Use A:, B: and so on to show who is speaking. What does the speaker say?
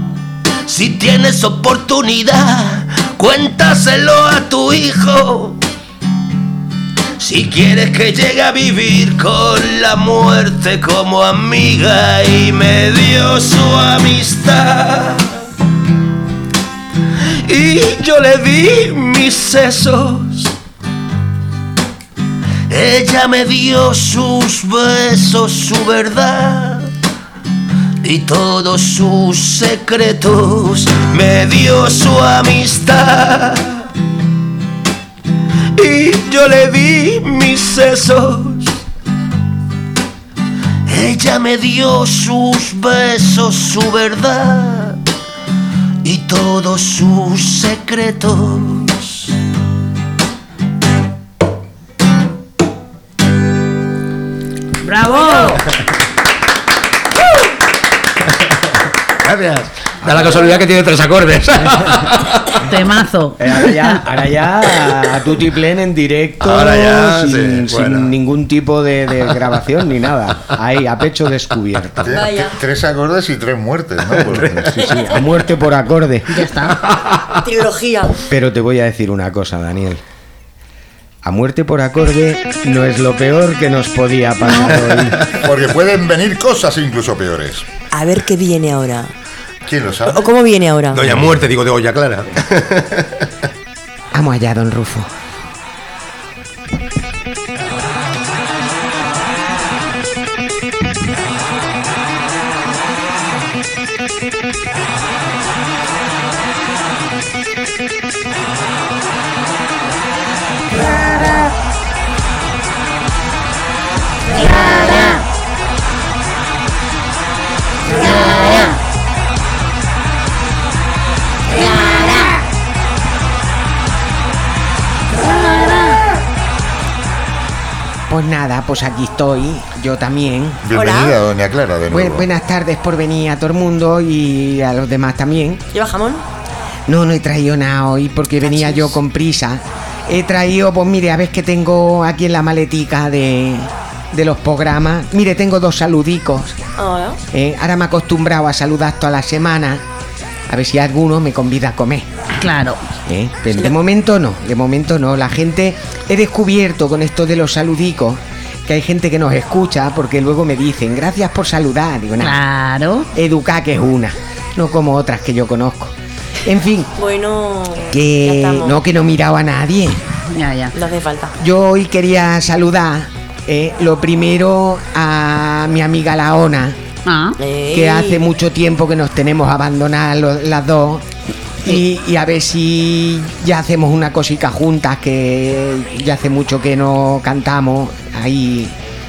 A: Si tienes oportunidad, cuéntaselo a tu hijo. Si quieres que llegue a vivir con la muerte como amiga y me dio su amistad. Y yo le di mis sesos. Ella me dio sus besos, su verdad y todos sus secretos. Me dio su amistad y yo le di mis sesos. Ella me dio sus besos, su verdad y todos sus secretos.
B: ¡Bravo!
C: Gracias. Da la casualidad que tiene tres acordes.
B: Temazo.
D: Eh, ahora ya, ahora ya a tutti plen en directo,
C: Ahora ya,
D: sin,
C: sí,
D: sin
C: bueno.
D: ningún tipo de, de grabación ni nada. Ahí, a pecho descubierto.
E: Vaya.
F: Tres acordes y tres muertes, ¿no?
D: Sí, sí, a muerte por acorde.
B: Ya está.
E: Trilogía.
D: Pero te voy a decir una cosa, Daniel. A muerte por acorde no es lo peor que nos podía pasar hoy.
F: Porque pueden venir cosas incluso peores.
E: A ver qué viene ahora.
F: ¿Quién lo sabe?
E: ¿O cómo viene ahora?
C: Doña Muerte, digo de olla clara.
D: Vamos allá, don Rufo. Pues nada, pues aquí estoy, yo también.
F: Bienvenida, doña Clara, de
D: Bu-
F: nuevo.
D: buenas tardes por venir a todo el mundo y a los demás también.
E: ¿Lleva jamón?
D: No, no he traído nada hoy porque venía yo con prisa. He traído, pues mire, a ver que tengo aquí en la maletica de, de los programas. Mire, tengo dos saludicos. ¿eh? Ahora me he acostumbrado a saludar toda la semana. A ver si alguno me convida a comer.
B: Claro.
D: ¿Eh? Pero de momento no, de momento no. La gente, he descubierto con esto de los saludicos que hay gente que nos escucha porque luego me dicen, gracias por saludar. Digo, nada,
B: Claro.
D: educa que es una, no como otras que yo conozco. En fin,
E: Bueno.
D: que no, que no miraba a nadie.
B: Ya, ya.
E: No hace falta.
D: Yo hoy quería saludar, eh, lo primero a mi amiga Laona,
B: Ah.
D: que hace mucho tiempo que nos tenemos abandonadas las dos. Y, y a ver si ya hacemos una cosica juntas, que ya hace mucho que no cantamos. Ahí,